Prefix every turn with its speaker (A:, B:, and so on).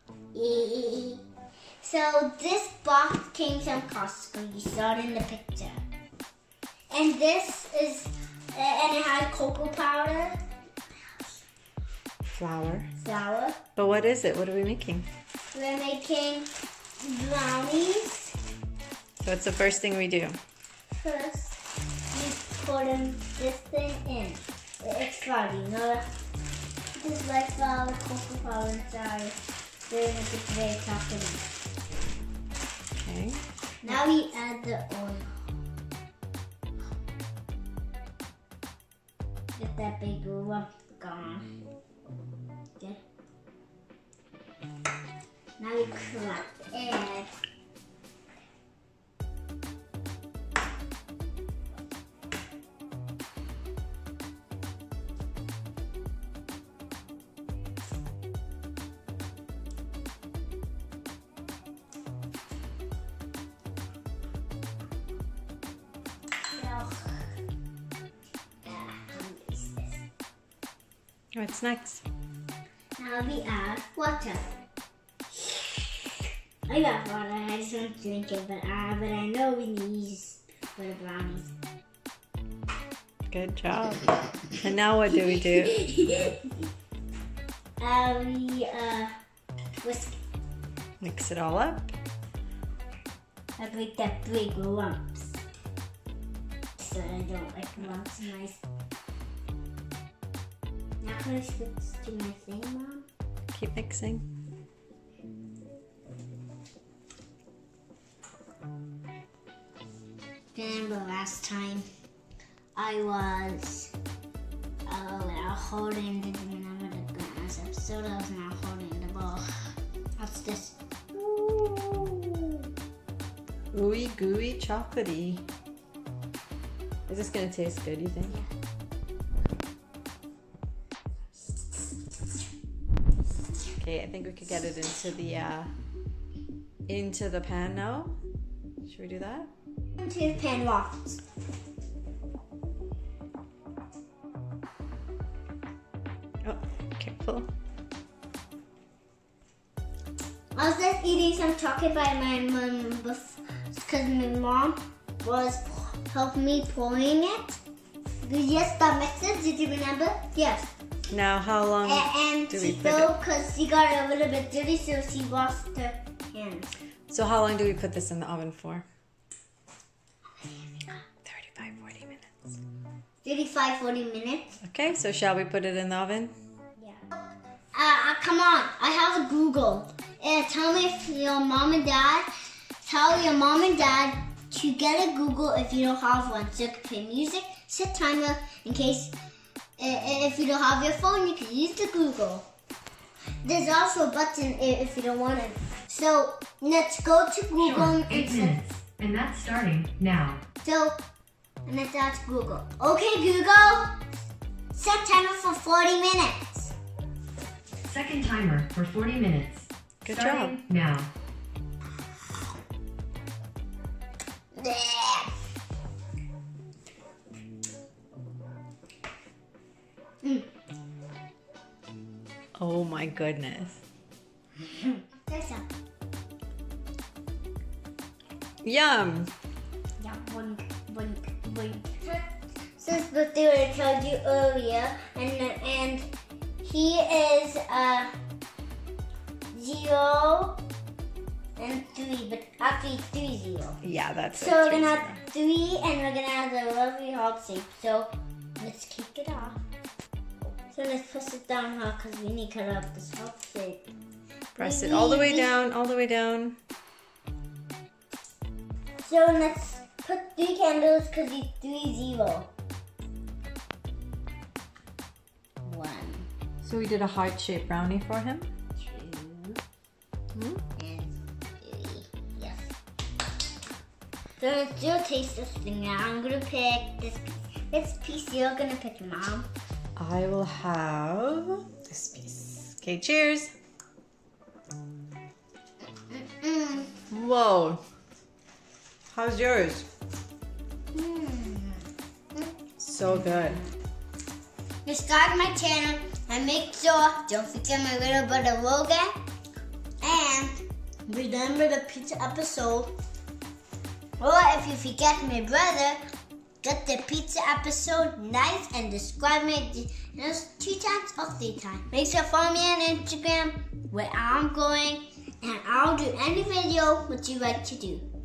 A: So this box came from Costco. You saw it in the picture. And this is, and it had cocoa powder,
B: Flour.
A: flour.
B: But what is it? What are we making?
A: We're making brownies.
B: So what's the first thing we do?
A: First, you put in this thing in. It's flour, you know. Like flour, cocoa powder inside. Then it's a.
B: Okay.
A: Now we add the oil. Get that big lump gone. Okay. Now we crack it.
B: What's next?
A: Now we add water. I got water. I just want to drink it, but uh, but I know we need for the brownies.
B: Good job. And now what do we do?
A: uh, we uh whisk.
B: Mix it all up.
A: I make that big lumps. So I don't like lumps. Nice. Now can I switch to my thing, mom?
B: Keep mixing.
A: Remember last time I was uh, holding the remember the last episode I was now holding the ball. What's this? Ooh.
B: Ooey gooey chocolatey. Is this gonna taste good, you think? Okay, I think we could get it into the uh into the pan now. Should we do that?
A: Into the pan waffles.
B: Oh, careful.
A: I was just eating some chocolate by my mom because my mom was helping me pouring it. Yes, that makes sense. Did you remember? Yes.
B: Now how long
A: And, and
B: do we put it?
A: because she got a little bit dirty, so she washed her hands.
B: So how long do we put this in the oven for? 35, 40 minutes.
A: 35, 40 minutes.
B: Okay, so shall we put it in the oven?
A: Yeah. Uh, uh, come on, I have a Google. Uh, tell me if your mom and dad, tell your mom and dad to get a Google if you don't have one. So you can play music, set timer in case, Eh, eh, if you don't have your phone, you can use the Google. There's also a button i- if you don't want it. So let's go to Google
C: Sure,
A: and
C: eight minutes. And that's starting now.
A: so, and let's ask Google. Okay, Google, set timer for 40 minutes.
C: Second timer for 40 minutes.
B: Good
C: starting now.
B: My goodness.
A: There's.
B: Yum!
A: Yeah, boink, boink, boink. Since Buthu I told you earlier, and and he is uh zero and three, but actually three zero.
B: Yeah, that's
A: So
B: it.
A: we're gonna
B: zero.
A: have three, and we're gonna have the lovely heart shape. So let's kick it off. So let's push it down hard because we need to cut out this heart shape.
B: Press it all the way down, all the way down.
A: So let's put three candles because he's three zero. One,
B: So we did a heart-shaped brownie for him.
A: two,
B: Hmm?
A: and three. Yes. So let's do a taste this thing now. I'm gonna pick this piece. This piece you're gonna pick, Mom.
B: I will have this piece. Okay, cheers.
A: Mm.
B: Whoa. How's yours?
A: Mm.
B: So good.
A: subscribe my channel, and make sure don't forget my little brother Logan. And remember the pizza episode. Or if you forget my brother, get the pizza episode nice and describe me you know, two times or three times. Make sure to follow me on Instagram where I'm going and I'll do any video what you like to do.